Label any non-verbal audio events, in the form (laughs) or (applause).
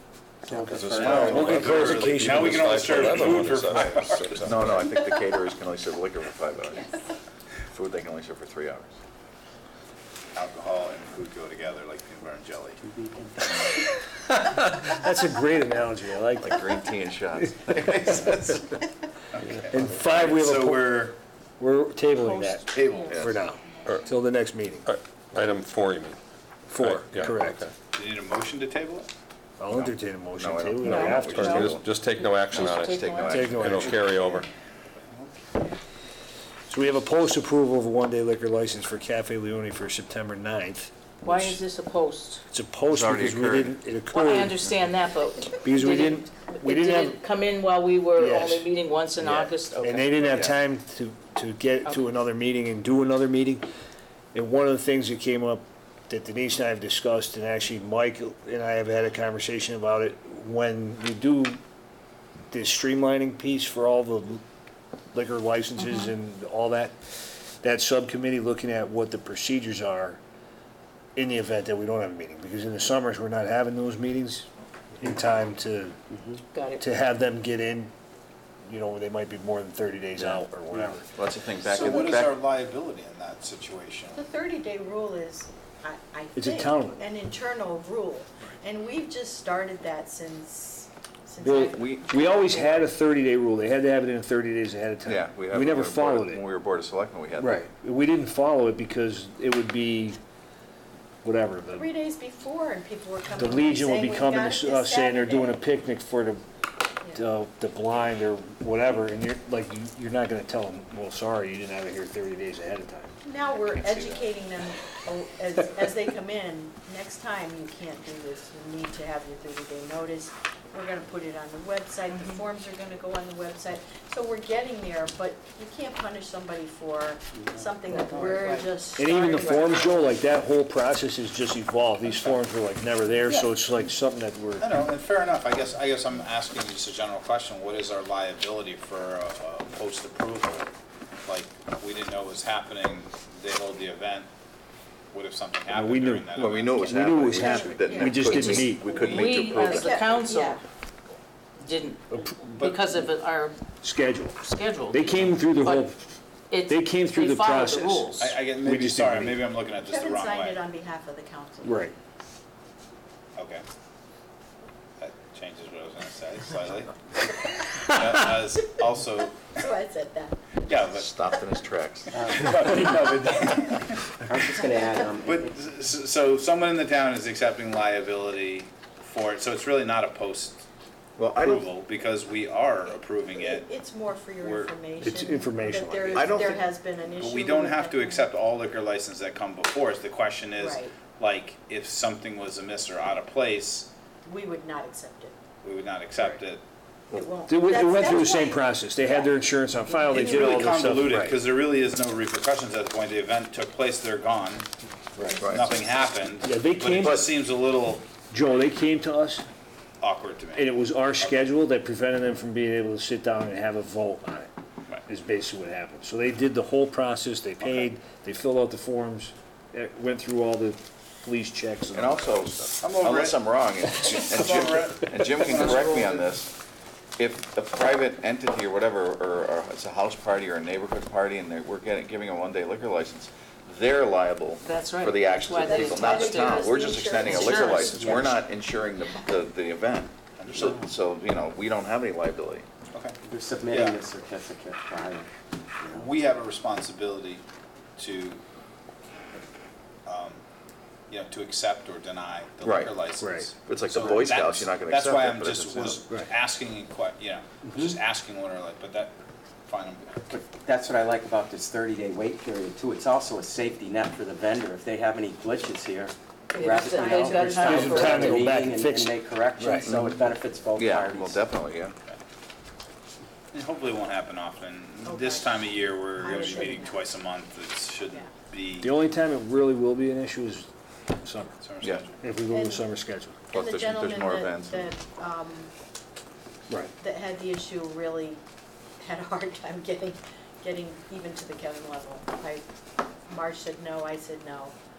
Because it's For fine. now, we'll get clarification. Now we can only serve food for five. No, no, I think the caterers can only serve liquor for five hours. Food, they can only serve for three hours. Alcohol and food go together like peanut butter and jelly. That's a great analogy, I like that. Like green tea and shots. And five, we have a, So po- we're we're tabling that tabled. for now, till the next meeting. Uh, Item four, you mean? Four, Right, yeah, correct. okay. Do you need a motion to table it? I'll entertain a motion No, I too, don't- we no, don't I have don't. to. No. Just- Just take no action on Just it. take no Take action. no It'll action. carry over. So we have a post approval of a one-day liquor license for Cafe Leone for September 9th. Why is this a post? It's a post It's already because we occurred. didn't, it Well, I occurred. understand that, but. Because we did it- didn't- we it didn't have- Come in while we were Yes. only meeting once in Yeah. August, And okay. they didn't have time to, to get to Okay. another meeting and do another meeting. And one of the things that came up that Denise and I have discussed, and actually Mike and I have had a conversation about it, when we do the streamlining piece for all the liquor Mm-hmm. licenses and all that, that subcommittee looking at what the procedures are in the event that we don't have a meeting, because in the summers, we're not having those meetings in time to Got it. to have them get in, you know, they might be more than 30 days out or whatever. Lots of things back So in, what the is our back, liability in that situation? The 30-day rule is, I, I It's a think, town rule. an internal rule. And we've just started that since, since. Well, I've- we, We always had a 30-day rule, they had to have it in 30 days ahead of time. yeah, we have. We never when were Board of- followed When we it. were Board of Selectmen, we had. that. Right, we didn't follow it because it would be, whatever, the Three days before, and people were the coming. in Legion would saying, be "We've coming got to it us this uh, saying they're doing a Saturday." picnic for the, the the blind or whatever, and you're, like, you- you're not gonna tell them, well, sorry, you didn't have it here 30 days ahead of time. Now we're Can't see that. educating them oh, as, as they come in, next time you can't do this, you need to have your 30-day notice. We're gonna put it on the website, Mm-hmm. the forms are gonna go on the website. So we're getting there, but you can't punish somebody for something that we're just. And even the starting. forms, Joe, like, that whole process has just evolved, these forms were like never there, so it's like something that we're. I know, and fair enough, I guess, I guess I'm asking just a general question, what is our liability for a, a post-approval? Like, we didn't know it was happening, they hold the event, what if something Yeah, happened we knew. during that? Well, we event? knew it was We knew it was happening. we just happening. didn't- We just didn't couldn't- meet. We couldn't meet to We, approve it. as the it. council, Yeah. didn't, because of our schedule. schedule. They came through the whole, It's- they came through they the followed process. rules. I, I guess, We maybe, just didn't sorry, meet. maybe I'm looking at this the Kevin wrong signed way. it on behalf of the council. right. Okay. That changes what I was gonna (laughs) say slightly. That was also, So I said that. yeah, but, Stopped in his tracks. I was just gonna add, um, but, s- s- so someone in the town is accepting liability for it, so it's really not a Well, I don't, post-approval, because we are approving it. It's more for your We're- information. It's informational, That there is, I don't there think- has been an issue. But we don't with have to that. accept all liquor licenses that come before us. The question is, Right. like, if something was amiss or out of place, We would not accept it. we would not accept it. It won't. They went, they That's- went through the that's same why- process. They had their insurance on file, they It's did all really this stuff. convoluted, right. because there really is no repercussions at the point the event took place, they're gone, right. nothing happened. Yeah, But they it came- just seems a little Joe, they came to us, awkward to and me. it was our schedule that prevented them from being able to sit down and have a vote on it, Right. is basically what happened. So they did the whole process, they paid, they filled out the forms, eh, went through all the police checks and And all. also, I'm over unless it. I'm wrong, (laughs) and and I'm over Jim, it. and Jim can correct me on this, if a private entity or whatever, or or it's a house party or a neighborhood party, and they we're getting, giving a one-day liquor license, they're liable That's right. for the actions That's of why the they people, not the touched it town. as We're the just extending a insurance. liquor Insurance, license, we're not insuring the, the, the event. So, so, you know, we don't have any liability. Okay. you're submitting Yeah. the certificate prior. you know. We have a responsibility to, um, you know, to accept or deny the Right, liquor license. It's like the So Boy Scouts, that's- you're not gonna That's accept why it, I'm but just, it's a- was Right. asking, in que- you know, Mm-hmm. just asking what are like, but that, fine, I'm But that's what I like about this 30-day wait period too. It's also a safety net for the vendor. If they have any glitches here, They've rather got- than they've got there's time time for for it. the Time to go meeting back and and fix and it. make corrections, Right. so it benefits both parties. Yeah, well, definitely, yeah. And Hopefully it won't happen often. This Okay. time of year, we're I'm gonna be sure meeting not. twice a month. It shouldn't be. The only time it really will be an issue is summer, Sorry, Yeah. sorry. if we go to the And- summer schedule. Plus, And the there's- there's gentleman more that, events. that, um, Right. that had the issue really had a hard time getting, getting even to the Kevin level. I, Marge said no, I said no,